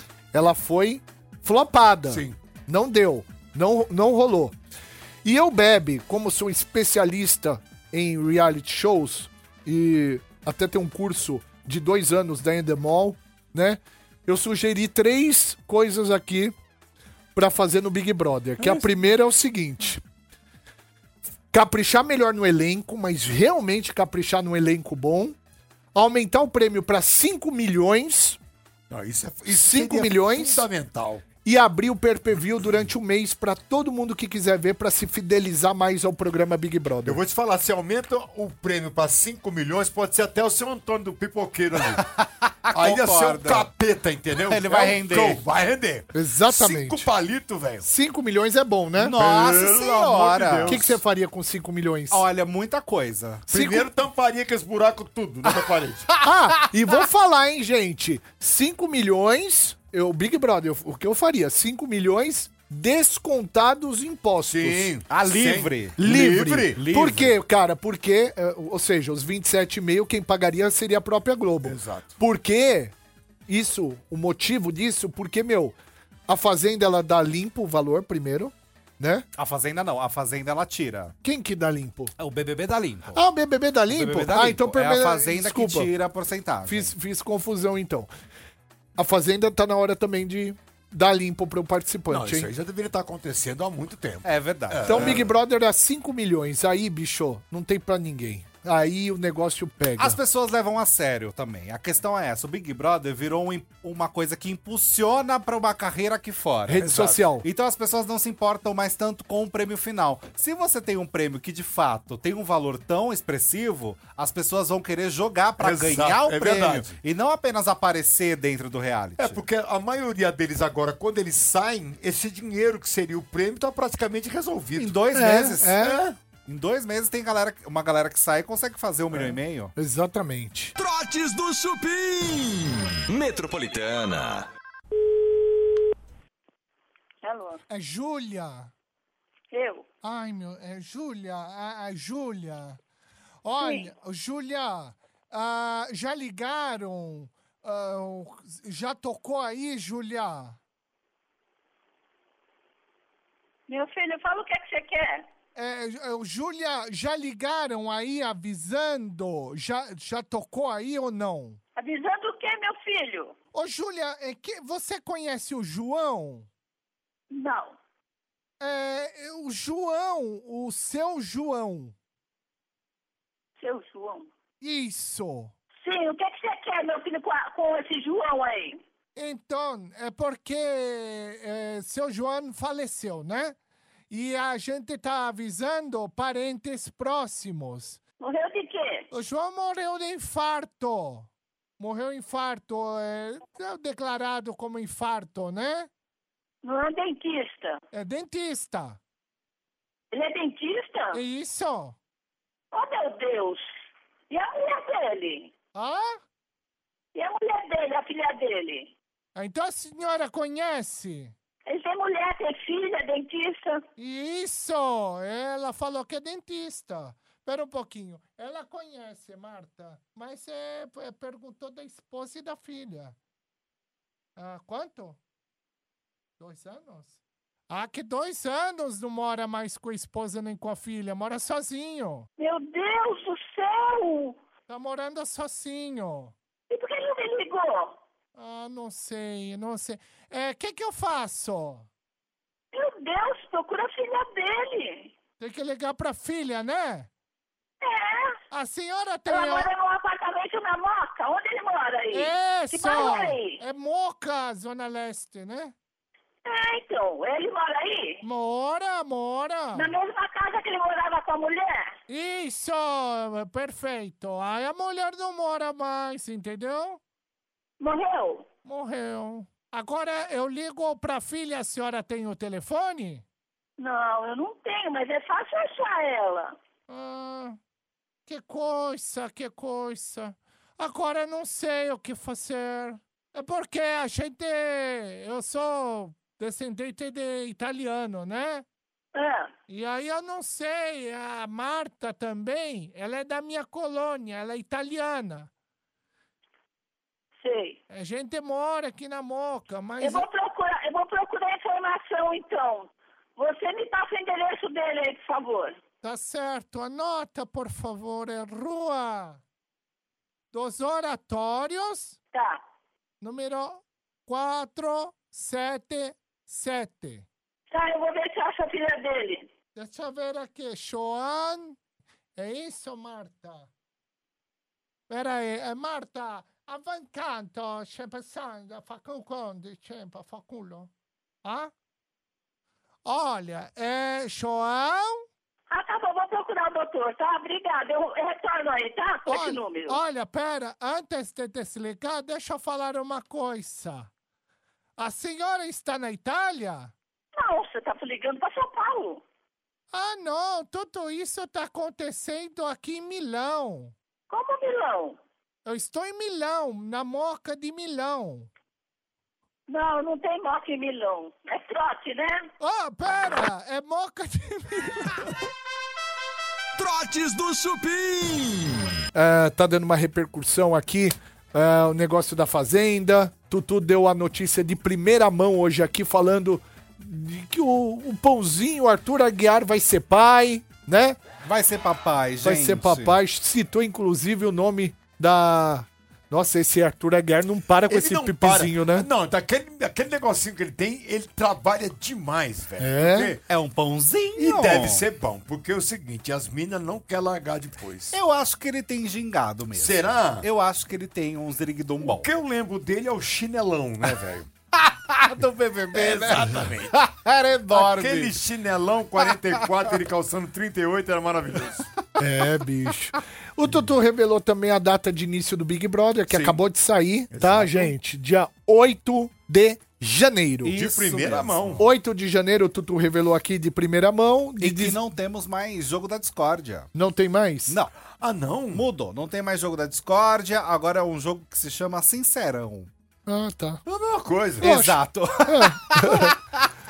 ela foi flopada. Sim. Não deu, não, não rolou. E eu, Bebe, como sou um especialista em reality shows e até tem um curso de dois anos da Endemol, né? Eu sugeri três coisas aqui pra fazer no Big Brother. Que a primeira é o seguinte caprichar melhor no elenco, mas realmente caprichar no elenco bom. Aumentar o prêmio para 5 milhões Não, isso é isso seria Fundamental. e abrir o pay-per-view durante um mês para todo mundo que quiser ver para se fidelizar mais ao programa Big Eu Brother. vou te falar, se aumenta o prêmio pra 5 milhões, pode ser até o seu Antônio do Pipoqueiro ali. Aí ia ser um Concordo. capeta, entendeu? Ele vai um render. cão, vai render. Exatamente. Cinco palito, velho. 5 milhões é bom, né? Nossa Pelo amor de senhora! Deus. O que, que você faria com 5 milhões? Olha, muita coisa. Cinco- Primeiro tamparia com esse buraco tudo na parede. Ah, e vou falar, hein, gente. 5 milhões, eu, Big Brother, eu- o que eu faria? 5 milhões descontados os impostos. Sim. A livre. Livre. Livre. Por quê, cara? Porque, eh, ou seja, os 27,5 quem pagaria seria a própria Globo. Exato. Porque isso, o motivo disso, porque, meu, a Fazenda ela dá limpo o valor primeiro, né? A Fazenda não, a Fazenda ela tira. Quem que dá limpo? É, O BBB dá limpo. Ah, o BBB dá limpo? BBB dá ah, limpo. então é a perme- Fazenda desculpa. que tira a porcentagem. Fiz, fiz confusão então. A Fazenda tá na hora também de dar limpo pro Não, participante, isso hein? aí já deveria estar acontecendo há muito tempo. É verdade. Então Big Brother é 5 milhões. Aí, bicho, não tem pra ninguém. Aí o negócio pega. As pessoas levam a sério também. A questão é essa: o Big Brother virou um im- uma coisa que impulsiona pra uma carreira aqui fora. Rede social. Então as pessoas não se importam mais tanto com o prêmio final. Se você tem um prêmio que de fato tem um valor tão expressivo, as pessoas vão querer jogar pra Exato, ganhar o é prêmio verdade. e não apenas aparecer dentro do reality. É, porque a maioria deles agora, quando eles saem, esse dinheiro que seria o prêmio tá praticamente resolvido. Em dois É, meses. é. Em dois meses tem galera, uma galera que sai e consegue fazer um É. milhão e meio. Exatamente. Trotes do Chupim. Metropolitana. Alô, É Júlia. eu? Ai, meu, é Júlia, a, a Júlia. Olha, Júlia, ah, já ligaram? Ah, o- já tocou aí, Júlia? Meu filho, fala o que, é que você quer. É, é, Júlia, já ligaram aí avisando? Já, já tocou aí ou não? Avisando o quê, meu filho? Ô, Júlia, é que, você conhece o João? Não. É, é, o João, o seu João. Seu João. Isso. Sim, o que, é que você quer, meu filho, com, a- com esse João aí? Então, é porque é, seu João faleceu, né? E a gente tá avisando parentes próximos. Morreu de quê? O João morreu de infarto. Morreu infarto, é, é declarado como infarto, né? Não é dentista. É dentista. Ele é dentista? É isso? Oh, meu Deus. E a mulher dele? Ah? E a mulher dele, a filha dele? Então a senhora conhece? Ele tem mulher, tem filha, é dentista. Isso! Ela falou que é dentista. Espera um pouquinho. Ela conhece, Marta, mas é, p- perguntou da esposa e da filha. Ah, quanto? Dois anos? Ah, que dois anos não mora mais com a esposa nem com a filha, mora sozinho. Meu Deus do céu! Tá morando sozinho. E por que ele não me ligou? Ah, não sei, não sei. É, o que que eu faço? Meu Deus, procura a filha dele. Tem que ligar pra filha, né? É. A senhora tem... Ela a- mora num apartamento na Moca. Onde ele mora aí? Que Isso! bairro é aí? É Moca, Zona Leste, né? É, então. Ele mora aí? Mora, mora! Na mesma casa que ele morava com a mulher? Isso! Perfeito! Aí a mulher não mora mais, entendeu? Morreu? Morreu. Agora eu ligo pra filha, a senhora tem o telefone? Não, eu não tenho, mas é fácil achar ela. Ah, que coisa, que coisa. Agora não sei o que fazer. É porque a gente. Eu sou descendente de italiano, né? Ah, E aí eu não sei, a Marta também, ela é da minha colônia, ela é italiana. sei. A gente mora aqui na Moca, Eu mas vou procurar, eu vou procurar informação então. Você me passa o endereço dele aí, por favor. tá certo. Anota, por favor, é Rua dos Oratórios, Tá. número 477. Tá, eu vou ver se eu acho a filha dele. Deixa eu ver aqui, Joan. É isso, Marta? Pera aí, é Marta, avancanto, sempre sangue, fa con condi, sempre, fa culo. Ah? Olha, é João. Ah, tá bom, eu vou procurar o doutor, tá? Obrigada. Eu retorno aí, tá? Com esse Olha, número. olha, pera, antes de desligar, deixa eu falar uma coisa. A senhora está na Itália? Não, você tá ligando pra São Paulo. Ah, não, tudo isso está acontecendo aqui em Milão. Como Milão? Eu estou em Milão, na Moca de Milão. Não, não tem mote milão. É trote, né? Ah, pera! É moca de Trotes do Chupim. Ah, tá dando uma repercussão aqui. ah, o negócio da Fazenda. Tutu deu a notícia de primeira mão hoje aqui, falando de que o, o pãozinho Arthur Aguiar vai ser pai, né? Vai ser papai, gente. Vai ser papai. Citou inclusive o nome da. Nossa, esse Arthur Aguiar não para com esse não pipizinho, para. né? Não, daquele, aquele negocinho que ele tem, ele trabalha demais, velho. É? Porque- É um pãozinho. E deve ser bom, porque é o seguinte, as minas não quer largar depois. Eu acho que ele tem gingado mesmo. Será? Eu acho que ele tem um ziriguidum bom. O que eu lembro dele é o chinelão, né, velho? do BBB, Exatamente. Era enorme. Aquele chinelão 44, ele calçando 38, era maravilhoso. É, bicho. O Tutu revelou também a data de início do Big Brother, que acabou de sair, tá, gente? Dia 8 de janeiro. E- De Isso primeira mesmo. mão. 8 de janeiro, o Tutu revelou aqui de primeira mão. E De que diz- não... não temos mais jogo da discórdia. tem mais? Não. Ah, não? Mudou. Não tem mais jogo da discórdia. Agora é um jogo que se chama Sincerão. Ah, tá. É a mesma coisa. Exato.